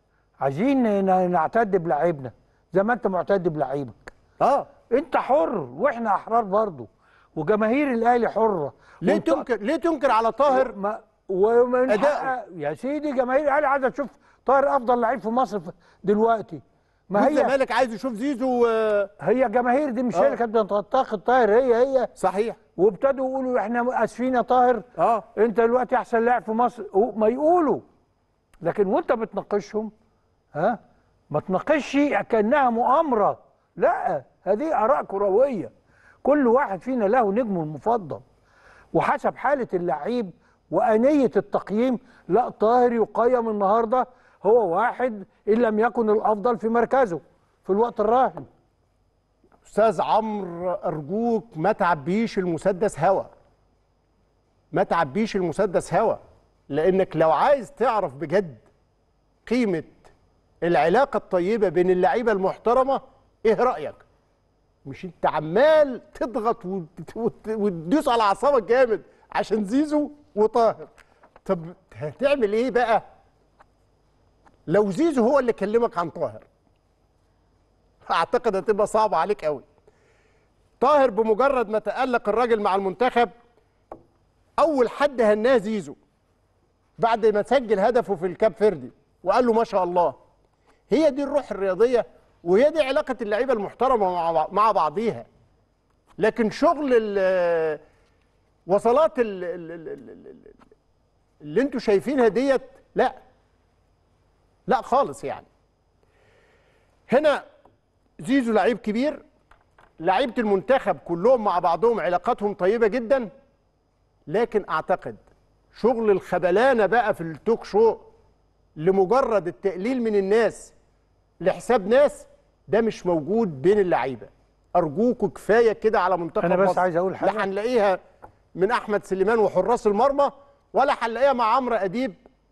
عايزين نعتد بلعيبنا زي ما أنت معتد بلعيبك. آه. أنت حر وإحنا أحرار برضه وجماهير الأهلي حرة. ليه تنكر ليه تنكر على طاهر ما ومن. حق يا سيدي جماهير الأهلي عايزة تشوف طاهر أفضل لعيب في مصر دلوقتي. ما هي الزمالك عايز يشوف زيزو آه، هي جماهير دي مش آه. هي اللي كانت بتنتقد طاهر هي هي. صحيح. وابتدوا يقولوا إحنا آسفين يا طاهر آه. أنت دلوقتي أحسن لاعب في مصر. و- ما يقولوا. لكن وأنت بتناقشهم ها؟ ما تناقشش كأنها مؤامرة. لا هذه آراء كروية. كل واحد فينا له نجمه المفضل. وحسب حالة اللعيب وأنية التقييم لا طاهر يقيم النهارده هو واحد إن لم يكن الأفضل في مركزه في الوقت الراهن. أستاذ عمرو أرجوك ما تعبيش المسدس هوا. ما تعبيش المسدس هوا لأنك لو عايز تعرف بجد قيمة العلاقة الطيبة بين اللعيبة المحترمة إيه رأيك؟ مش أنت عمال تضغط وت- وت- وتدوس على أعصابك جامد عشان زيزو؟ وطاهر. طب هتعمل إيه بقى؟ لو زيزو هو اللي كلمك عن طاهر. أعتقد هتبقى صعبة عليك قوي. طاهر بمجرد ما تألق الراجل مع المنتخب أول حد هناه زيزو بعد ما سجل هدفه في الكاب فيردي وقال له ما شاء الله. هي دي الروح الرياضية وهي دي علاقة اللعيبة المحترمة مع بع- مع بعضيها. لكن شغل وصلات ال- ال- ال- ال- ال- اللي أنتوا شايفينها ديت لا لا خالص يعني هنا زيزو لعيب كبير لعيبة المنتخب كلهم مع بعضهم علاقاتهم طيبة جدا لكن أعتقد شغل الخبلانة بقى في التوك شو لمجرد التقليل من الناس لحساب ناس ده مش موجود بين اللعيبة أرجوكوا كفاية كده على منتخب أنا بس مصر. عايز أقول حاجة. لا هنلاقيها من أحمد سليمان وحراس المرمى ولا هنلاقيها مع عمرو أديب